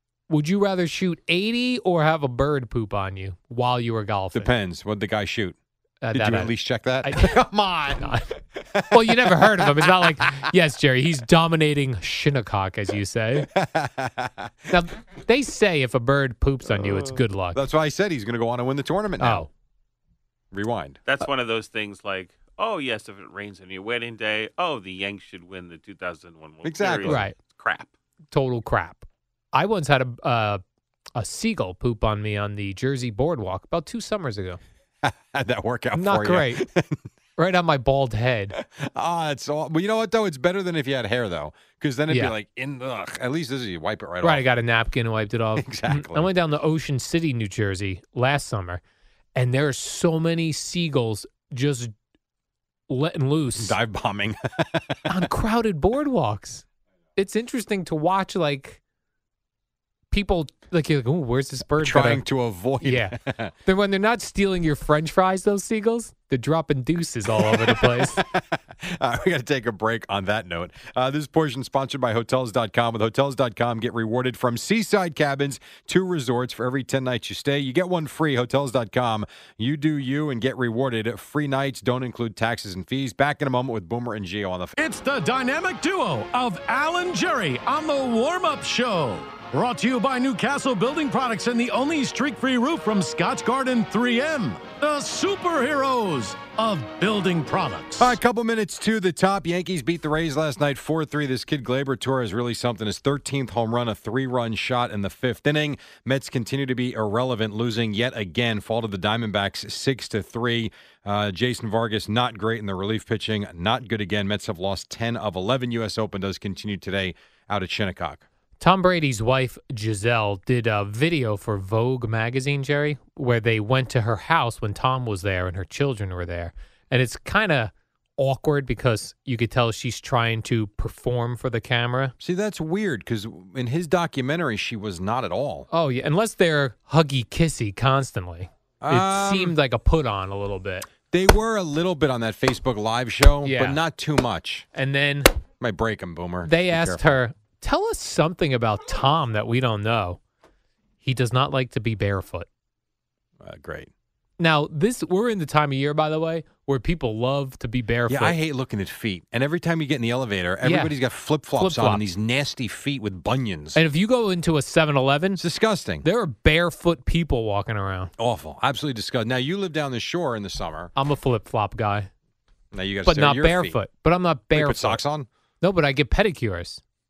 Would you rather shoot 80 or have a bird poop on you while you were golfing? Depends. What did the guy shoot? Uh, Did that you I- at least check that? I- Come on. God. well, you never heard of him. It's not like, yes, Jerry, he's dominating Shinnecock, as you say. Now, they say if a bird poops on you, it's good luck. That's why I said he's going to go on and win the tournament now. Oh, Rewind. That's one of those things like, oh yes, if it rains on your wedding day, oh the Yanks should win the 2001 World Exactly. Series. Right. Crap. total crap. I once had a uh, a seagull poop on me on the Jersey boardwalk about two summers ago. Had that work out Not for great. you. Right on my bald head. ah, it's all. But you know what though? It's better than if you had hair though, because then it'd Yeah. be like in the. ugh, At least this is you wipe it right, Right, I off. got a napkin and wiped it off. Exactly. I went down to Ocean City, New Jersey last summer, and there are so many seagulls just letting loose. Dive bombing. on crowded boardwalks. It's interesting to watch like people like you're like, Ooh, where's this bird? that Trying I-" to avoid. Yeah. then when they're not stealing your French fries, those seagulls, they're dropping deuces all over the place. Uh, we got to take a break on that note. Uh, this portion sponsored by Hotels.com. With Hotels.com, get rewarded from seaside cabins to resorts for every 10 nights you stay. You get one free, Hotels.com. You do you and get rewarded. Free nights don't include taxes and fees. Back in a moment with Boomer and Geo on the. It's the dynamic duo of Alan Jerry on the warm up show. Brought to you by Newcastle Building Products and the only streak free roof from Scotch Garden 3M, the superheroes of building products. All right, couple minutes to the top. Yankees beat the Rays last night 4 3. This kid, Glaber Torres, really something. His 13th home run, a three run shot in the fifth inning. Mets continue to be irrelevant, losing yet again. Fall to the Diamondbacks 6 to 3. Uh, Jason Vargas, not great in the relief pitching, not good again. Mets have lost 10 of 11. U.S. Open does continue today out at Shinnecock. Tom Brady's wife, Giselle, did a video for Vogue magazine, Jerry, where they went to her house when Tom was there and her children were there. And it's kind of awkward because you could tell she's trying to perform for the camera. See, that's weird because in his documentary, she was not at all. Oh, yeah. Unless they're huggy kissy constantly. It Um, seemed like a put on a little bit. They were a little bit on that Facebook Live show, Yeah. but not too much. And then Might break him, Boomer. they Be asked careful. her, Tell us something about Tom that we don't know. He does not like to be barefoot. Uh, great. Now, this we're in the time of year, by the way, where people love to be barefoot. Yeah, I hate looking at feet. And every time you get in the elevator, everybody's got flip flops on Flip-flop. and these nasty feet with bunions. And if you go into a 7 Eleven, it's disgusting. there are barefoot people walking around. Awful. Absolutely disgusting. Now you live down the shore in the summer. I'm a flip flop guy, Now you got to but not barefoot. But I'm not You barefoot. put socks on. No, but I get pedicures.